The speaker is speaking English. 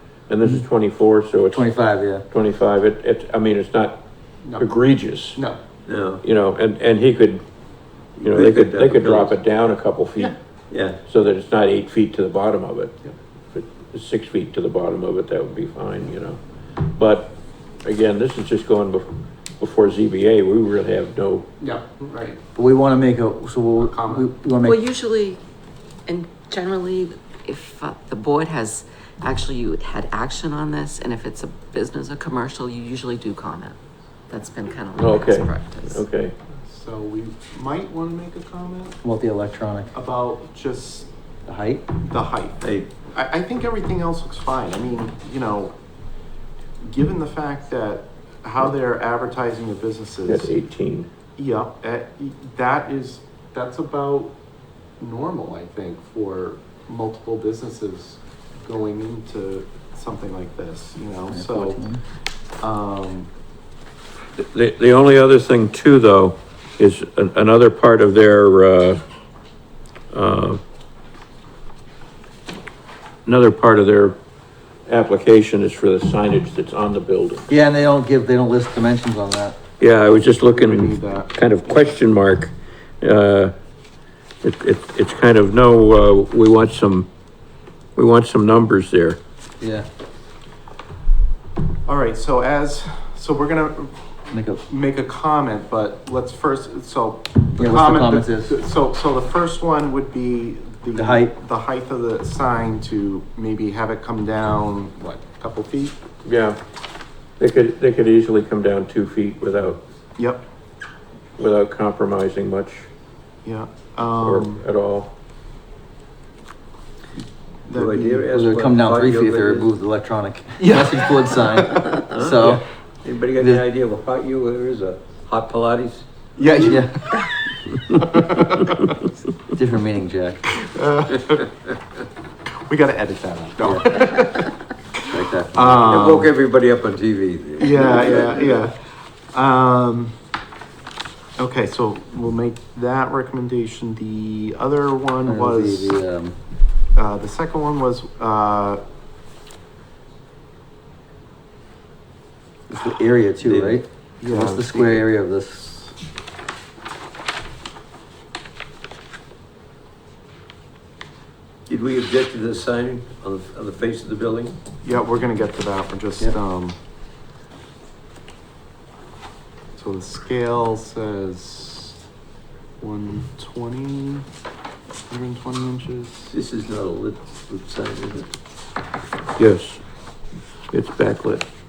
and this is Mm-hmm. twenty-four, so it's Twenty-five, yeah. twenty-five, it, it, I mean, it's not No, egregious. no, No. You know, and, and he could, you know, they could, they could drop it down a couple feet, Yeah. Yeah, so that it's not eight feet to the bottom of it. Yep. If it's six feet to the bottom of it, that would be fine, you know, but, again, this is just going bef- before ZBA, we really have no, yeah, right. But we want to make a, so we'll, we Comment. we want to Well, make, usually, and generally, if uh, the board has, actually you had action on this, and if it's a business or commercial, you usually do comment. That's been kind of like Okay. best practice. okay, So we might want to make a comment about the electronic, about just the height. the height. I, I, I think everything else looks fine. I mean, you know, given the fact that how they're advertising the that's businesses, eighteen. yeah, eh, that is, that's about normal, I think, for multiple businesses going into something like this, you know, so, 14. um, The, the only other thing too, though, is an- another part of their, uh, uh, another part of their application is for the signage that's on the building. Yeah, and they don't give, they don't list dimensions on that. Yeah, I was just we looking, need that. kind of question mark. Uh, it, it, it's kind of, no, uh, we want some, we want some numbers there. Yeah, All right, so as, so we're gonna make a, make a comment, but let's first, so. Yeah, what's the comment is? So, so the first one would be the. The height. The height of the sign to maybe have it come down, what, a couple feet? Yeah. They could, they could easily come down two feet without, Yep, without compromising much yeah. or Um, at all. no that'd be- idea. it as would what come down three hot feet if they yoga is. removed the electronic message board sign. So, Anybody got any idea what hot yoga is, a hot Pilates? Yeah, yeah, yeah. Different meaning, Jack. we gotta edit that out. No. Like that. It woke everybody up on TV. Um, Yeah, yeah, yeah. Um, okay, so we'll make that recommendation. The other one It'll was. be the, um, Uh, the second one was, uh, It's the area too, The- right? yeah, What's the square area of this? Did we object to the sign on, the- on the face of the building? yeah, we're gonna get to that, we're just, Yeah. um, so the scale says one twenty, hundred and twenty inches. This is not a lit, lit sign, is it? Yes, it's backlit,